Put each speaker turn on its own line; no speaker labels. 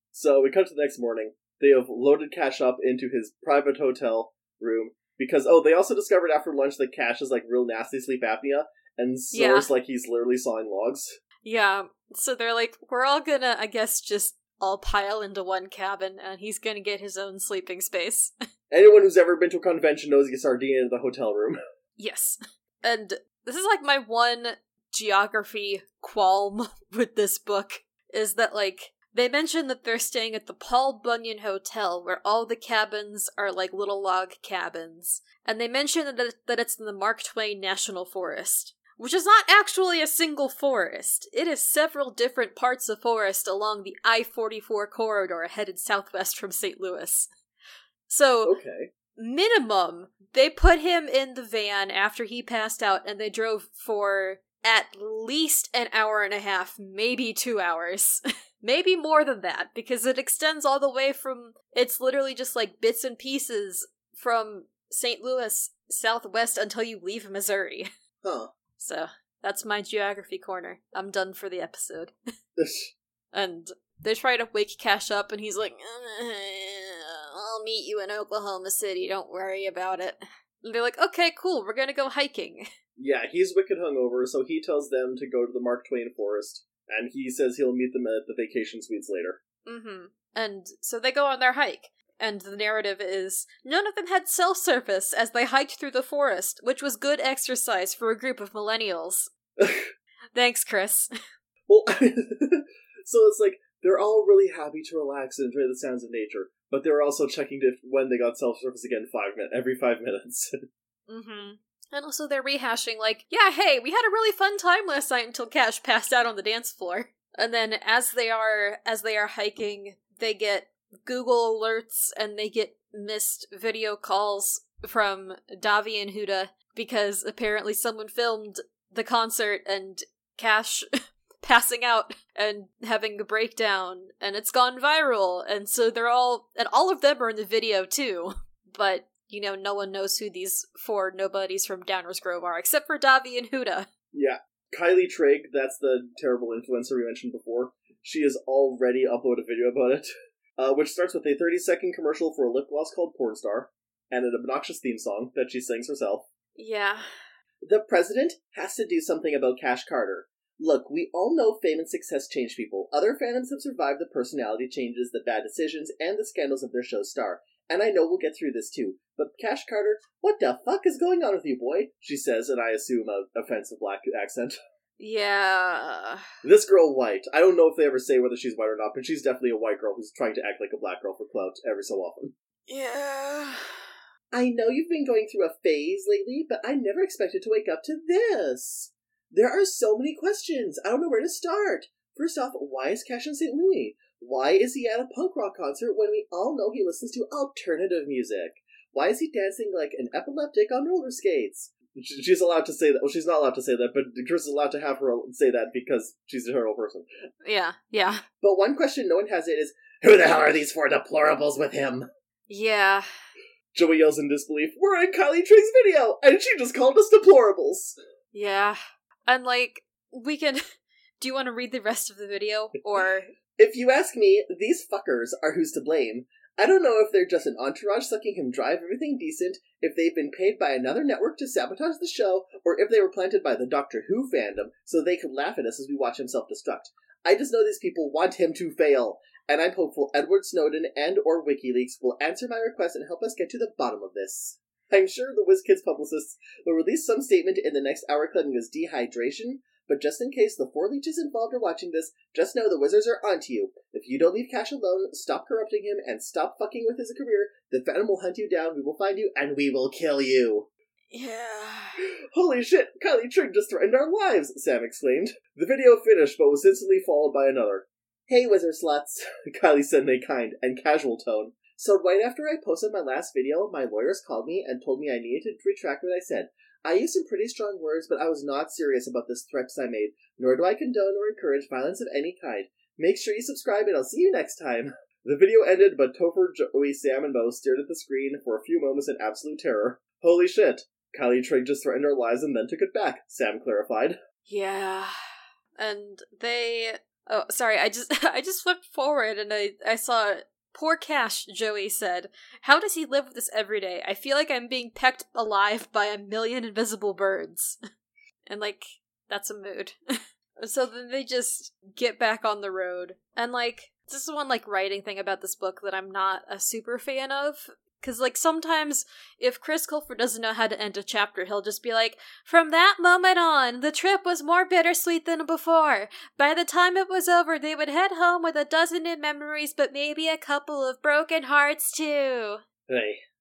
So we cut to the next morning. They have loaded Cash up into his private hotel room because oh, they also discovered after lunch that Cash is like real nasty sleep apnea and snores like he's literally sawing logs.
Yeah, so they're like, we're all gonna, I guess, just all pile into one cabin, and he's gonna get his own sleeping space.
Anyone who's ever been to a convention knows you sardine into the hotel room.
yes. And this is like my one geography qualm with this book is that, like, they mention that they're staying at the Paul Bunyan Hotel, where all the cabins are like little log cabins. And they mention that, it- that it's in the Mark Twain National Forest, which is not actually a single forest. It is several different parts of forest along the I 44 corridor headed southwest from St. Louis. So,
Okay.
minimum, they put him in the van after he passed out and they drove for at least an hour and a half, maybe two hours. maybe more than that, because it extends all the way from. It's literally just like bits and pieces from St. Louis southwest until you leave Missouri.
Huh.
So, that's my geography corner. I'm done for the episode. And they try to wake Cash up, and he's like, uh, I'll meet you in Oklahoma City, don't worry about it. And they're like, okay, cool, we're gonna go hiking.
Yeah, he's wicked hungover, so he tells them to go to the Mark Twain forest, and he says he'll meet them at the vacation suites later.
Mm-hmm. And so they go on their hike. And the narrative is none of them had cell service as they hiked through the forest, which was good exercise for a group of millennials. Thanks, Chris.
Well, so it's like they're all really happy to relax and enjoy the sounds of nature, but they're also checking if when they got self service again five minutes every five minutes.
Mm-hmm. And also they're rehashing like, yeah, hey, we had a really fun time last night until Cash passed out on the dance floor. And then as they are as they are hiking, they get Google alerts and they get missed video calls from Davi and Huda because apparently someone filmed the concert and Cash passing out and having a breakdown and it's gone viral and so they're all and all of them are in the video too but you know no one knows who these four nobodies from downers grove are except for davi and huda
yeah, Kylie Trigg, that's the terrible influencer we mentioned before. She has already uploaded a video about it, uh, which starts with a 30 second commercial for a lip gloss called Porn Star and an obnoxious theme song that she sings herself.
yeah
The president has to do something about Cash Carter. Look, we all know fame and success change people. Other fandoms have survived the personality changes, the bad decisions, and the scandals of their show's star. And I know we'll get through this too. But Cash Carter, what the fuck is going on with you, boy? She says, and I assume a offensive black accent.
yeah
This girl white. I don't know if they ever say whether she's white or not, but she's definitely a white girl who's trying to act like a black girl for clout every so often.
yeah
I know you've been going through a phase lately, but I never expected to wake up to this. There are so many questions. I don't know where to start. First off, why is Cash in St. Louis? Why is he at a punk rock concert when we all know he listens to alternative music? Why is he dancing like an epileptic on roller skates? She's allowed to say that. Well, she's not allowed to say that, but Chris is allowed to have her say that because she's a terrible person.
Yeah, yeah,
But one question no one has it is, who the hell are these four deplorables with him?
yeah.
Joey yells in disbelief, We're in Kylie Triggs' video, and she just called us deplorables.
Yeah. And like we can do you want to read the rest of the video or
If you ask me, these fuckers are who's to blame. I don't know if they're just an entourage sucking him dry of everything decent, if they've been paid by another network to sabotage the show, or if they were planted by the Doctor Who fandom so they could laugh at us as we watch him self-destruct. I just know these people want him to fail, and I'm hopeful Edward Snowden and or WikiLeaks will answer my request and help us get to the bottom of this. I'm sure the WizKids publicists will release some statement in the next hour claiming his dehydration, but just in case the four leeches involved are watching this, just know the wizards are onto you. If you don't leave Cash alone, stop corrupting him, and stop fucking with his career, the Venom will hunt you down, we will find you, and we will kill you.
Yeah.
Holy shit, Kylie Trigg just threatened our lives, Sam exclaimed. The video finished, but was instantly followed by another. Hey, wizard sluts, Kylie said in a kind and casual tone. So right after I posted my last video, my lawyers called me and told me I needed to retract what I said. I used some pretty strong words, but I was not serious about the threats I made, nor do I condone or encourage violence of any kind. Make sure you subscribe and I'll see you next time. The video ended, but Topher, Joey, Sam, and Mo stared at the screen for a few moments in absolute terror. Holy shit. Kylie Trigg just threatened our lives and then took it back, Sam clarified.
Yeah. And they Oh, sorry. I just I just flipped forward and I I saw Poor Cash, Joey said. How does he live with this every day? I feel like I'm being pecked alive by a million invisible birds. and like that's a mood. so then they just get back on the road. And like this is one like writing thing about this book that I'm not a super fan of. Cause like sometimes if Chris Colfer doesn't know how to end a chapter, he'll just be like, From that moment on, the trip was more bittersweet than before. By the time it was over, they would head home with a dozen new memories, but maybe a couple of broken hearts too.
Hey.